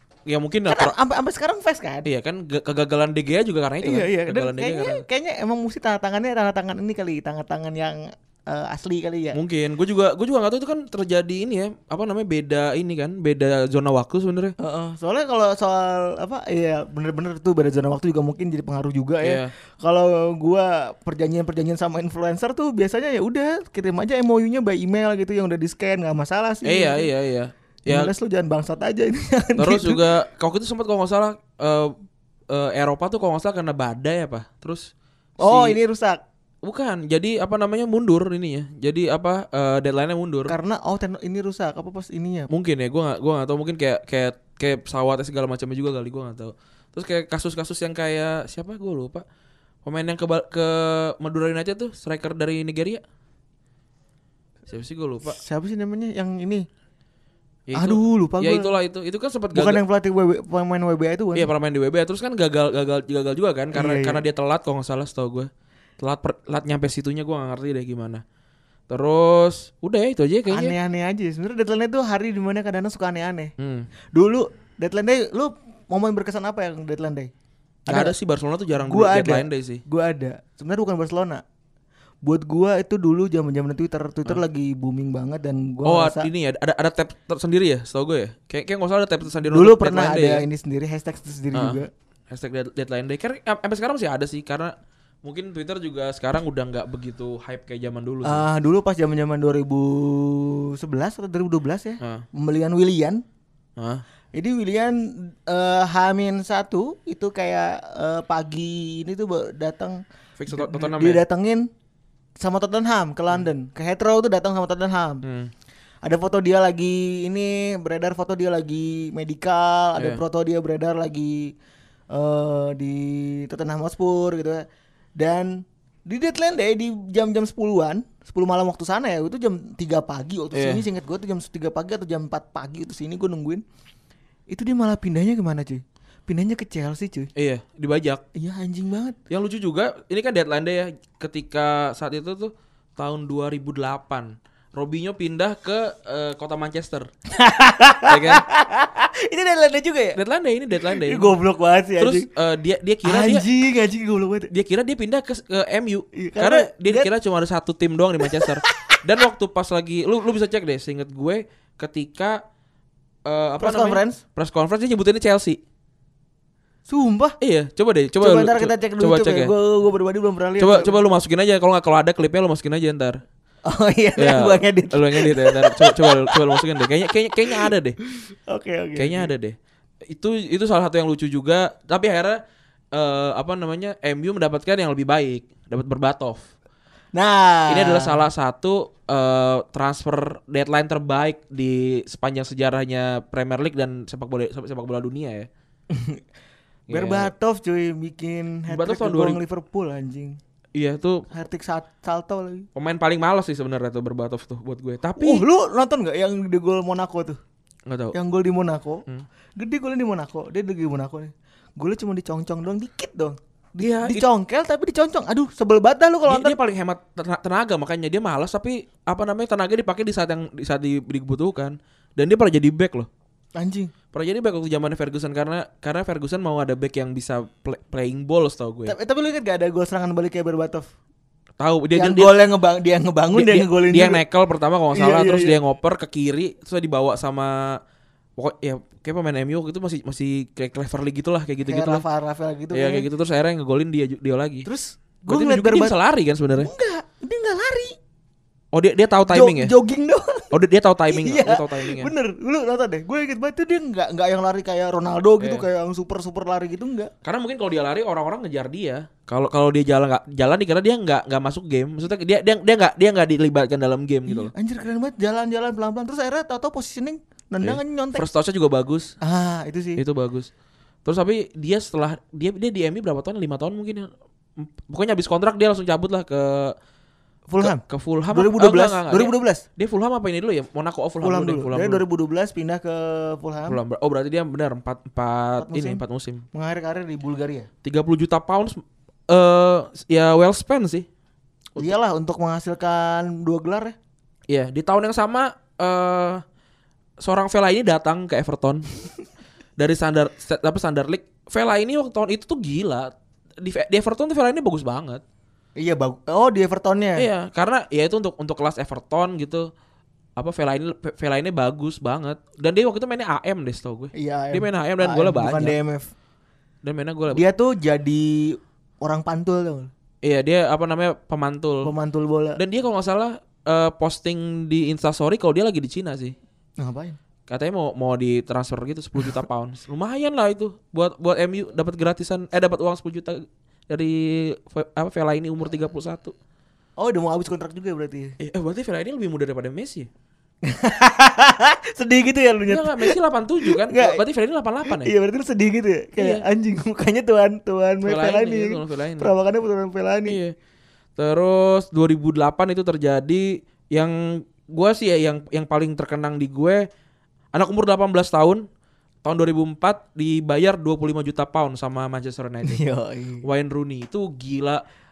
Ya mungkin Kan natural- sampai sampai sekarang fax kan? Iya kan ge- kegagalan DGA juga karena itu iya kan. iya. Dan Kegagalan DGA kayaknya karena kayaknya emang mesti tanda tangannya tanda tangan ini kali, tanda tangan yang eh, asli kali ya. mungkin gue juga gue juga nggak tahu itu kan terjadi ini ya apa namanya beda ini kan beda zona waktu sebenarnya. Heeh, soalnya kalau soal apa iya bener-bener tuh beda zona waktu juga mungkin jadi pengaruh juga Iya. ya. Kalau gua perjanjian-perjanjian sama influencer tuh biasanya ya udah kirim aja MOU-nya by email gitu yang udah di-scan nggak masalah sih. Eh, iya iya iya. Ya Yang jelas lu jangan gitu. bangsat aja ini. Terus juga kalau itu sempat kalau nggak salah eh, eh, Eropa tuh kalau nggak salah karena badai apa. Terus Oh, si- ini rusak. bukan. Jadi apa namanya mundur ini ya. Jadi apa eh, deadline-nya mundur. Karena oh tekno- ini rusak apa pas ininya? mungkin ya gue nggak gue nggak tahu mungkin kayak kayak kayak pesawatnya segala macamnya juga kali gue nggak tahu terus kayak kasus-kasus yang kayak siapa gue lupa pemain yang ke Ba- ke Madura United tuh striker dari Nigeria siapa sih gue lupa Siapa sih namanya yang ini? Ya itu- Aduh, lupa ya gua. itulah itu itu kan sempat Bukan gagal yang pelatih WB, pemain WBA itu bukan? iya pernah main di WBA terus kan gagal gagal gagal juga kan karena Iya, iya. karena dia telat kalau nggak salah setahu gue telat per- telat nyampe situnya gue nggak ngerti deh gimana terus udah ya itu aja kayaknya Aneh-aneh aja. Sebenarnya deadline itu hari dimana kadang-kadang suka aneh-aneh. hmm. Dulu deadline day lu momen berkesan apa yang deadline day? Nggak ada sih Barcelona tuh jarang Gua ada. deadline day sih Gua ada. Sebenarnya bukan Barcelona. Buat gua itu dulu zaman-zaman Twitter, Twitter lagi booming banget dan gua oh ngerasa ini ya ada ada tab tersendiri ya, setahu gue ya. Kayak kayak nggak salah ada tab tersendiri. dulu untuk pernah deadline day ada ya. ini sendiri hashtag sendiri Ah. juga. hashtag dead- deadline day. Karena am- sampai sekarang masih ada sih karena mungkin Twitter juga sekarang udah nggak begitu hype kayak zaman dulu. sih. Ah, dulu pas zaman-zaman 2011 atau 2012 ya. Ah. Pembelian Willian. Ah. Hah? Jadi Willian eh, Hamin satu itu kayak eh, pagi ini tuh ba- datang Fix Tot- Tottenham dia ya. datengin sama Tottenham ke London ke Heathrow tuh datang sama Tottenham. Hmm. Ada foto dia lagi ini beredar foto dia lagi medical, ada Iya. foto dia beredar lagi eh, di Tottenham Hotspur gitu. Dan di deadline deh di jam-jam 10-an, 10 malam waktu sana ya, itu jam 3 pagi waktu Iya. sini singkat gue tuh jam 3 pagi atau jam 4 pagi waktu sini gue nungguin. Itu dia malah pindahnya kemana cuy? Pindahnya ke Chelsea cuy. Iya, dibajak. Iya anjing banget. Yang lucu juga, ini kan deadline day ya. Ketika saat itu tuh tahun 2008, Robinho pindah ke eh, kota Manchester. ya kan? itu deadline day juga ya? Deadline day ini deadline day. Ini goblok banget sih Iya. Terus anjing. eh, dia dia kira dia anjing, anjing goblok banget. dia kira dia pindah ke, ke MU Iya, karena, karena dia, dia- kira cuma ada satu tim doang di Manchester dan waktu pas lagi lu lu bisa cek deh seinget gue ketika eh, apa Press namanya conference? press conference dia nyebutinnya Chelsea Sumpah. iya coba deh coba Coba, lu- ntar co- kita cek dulu coba coba cek ya. Gue gue pribadi belum pernah lihat. coba coba lu masukin aja kalau nggak kalau ada klipnya lu masukin aja ntar Oh iya, Ya, gua ngedit. lu yang ngedit ya, ntar coba coba lu- coba lu masukin deh kayaknya kayaknya kayaknya ada deh Oke oke. kayaknya ada deh itu itu salah satu yang lucu juga tapi akhirnya eh, apa namanya MU mendapatkan yang lebih baik dapat Berbatov Nah, Ini adalah salah satu eh, transfer deadline terbaik di sepanjang sejarahnya Premier League dan sepak bola sepak bola dunia ya. Iya. Berbatov cuy bikin hat Berbatov trick tahun gol 2000. Liverpool anjing. Iya tuh Hat trick salto lagi. pemain paling malas sih sebenarnya tuh Berbatov tuh buat Uh, gue. Tapi lu nonton nggak yang di gol Monaco tuh? nggak tahu. Yang gol di Monaco. Hmm. Gede golnya di Monaco. Dia lagi di Monaco nih. Golnya cuma dicongcong doang dikit dong. Di- Iya, it- Iya, dicongkel tapi diconcong. Aduh, sebel banget dah lu kalau Dia, nonton. dia paling hemat tena- tenaga makanya dia malas tapi apa namanya tenaga dipakai di saat yang di saat di- dibutuhkan dan dia pernah jadi back loh. Anjing. Pernah jadi back waktu zaman Ferguson karena karena Ferguson mau ada back yang bisa play- playing ball setahu gue. Tapi, tapi lu inget gak ada gol serangan balik kayak Berbatov? Tahu dia yang dia- gol yang ngebang dia yang ngebangun dia, dia, yang ngegolin dia gitu yang juga. nekel pertama kalau nggak Iya, salah iya, terus iya. dia ngoper ke kiri terus dibawa sama pokok ya kayak pemain MU waktu itu masih masih kayak cleverly gitulah kayak gitu gitu kayak Rafael Rafael gitu ya kayak kayaknya. gitu terus akhirnya yang ngegolin dia ju- dia lagi terus gue Berarti dia ngeliat juga- dia berbat bisa lari kan sebenarnya enggak dia nggak lari oh dia dia tahu Jo- timing ya jogging doang oh dia, dia tahu timing Iya, dia tahu timing ya bener lu nonton deh gue inget banget tuh dia nggak nggak yang lari kayak Ronaldo gitu Iya. kayak yang super super lari gitu enggak karena mungkin kalau dia lari orang-orang ngejar dia kalau kalau dia jalan nggak jalan dikira dia nggak nggak masuk game maksudnya dia dia dia nggak dia nggak dilibatkan dalam game gitu loh anjir keren banget jalan-jalan pelan-pelan terus akhirnya tau-tau positioning nendang aja nyontek Iya. first touch-nya juga bagus ah itu sih itu bagus terus tapi dia setelah dia dia di MU berapa tahun lima tahun mungkin ya. M- pokoknya habis kontrak dia langsung cabut lah ke Fulham. Ke Fulham. apa- oh, 2012. enggak, enggak, enggak. Dia- 2012. Dia Fulham apa ini dulu ya? Monaco oh, Fulham, Fulham deh, dulu. Fulham Dia dulu. 2012 pindah ke Fulham, Fulham. Oh, berarti dia benar 4 4 Empat ini musim. 4 musim. mengakhiri karir di Bulgaria. 30 juta pounds eh ya well spent sih. Iyalah untuk menghasilkan dua gelar ya. Iya, di tahun yang sama eh seorang Vela ini datang ke Everton dari standar sta- apa standar league. Vela ini waktu tahun itu tuh gila. Di, di Everton tuh Vela ini bagus banget. Iya bagus. Oh di Evertonnya. Iya, karena ya itu untuk untuk kelas Everton gitu. Apa Vela ini Vela ini bagus banget. Dan dia waktu itu mainnya AM deh setahu gue. Iya. Dia main HM dan golnya Bukan banyak. DMF. Dan mainnya gue Dia tuh jadi orang pantul tuh. Iya, dia apa namanya pemantul. Pemantul bola. Dan dia kalau nggak salah eh, posting di Instastory kalau dia lagi di Cina sih. Nah, Ngapain? Katanya mau mau ditransfer gitu 10 juta pounds. Lumayan lah itu buat buat MU dapat gratisan eh dapat uang 10 juta dari Ve- apa Vela ini umur 31. Oh udah mau habis kontrak juga berarti. Eh, eh, berarti Vela ini lebih muda daripada Messi. ya? sedih gitu ya lu Iya nyet. enggak, Messi 87 kan? Nggak. Berarti Vela ini 88 ya? Iya berarti lu sedih gitu ya. Kayak Iya. anjing mukanya tuan tuan Fellaini, Fellaini. iya, tuan Fellaini. Perawakannya tuan Fellaini. Iya. Terus 2008 itu terjadi yang gua sih ya yang yang paling terkenang di gue anak umur 18 tahun tahun 2004 dibayar 25 juta pound sama Manchester United. Yoi. Wayne Rooney itu gila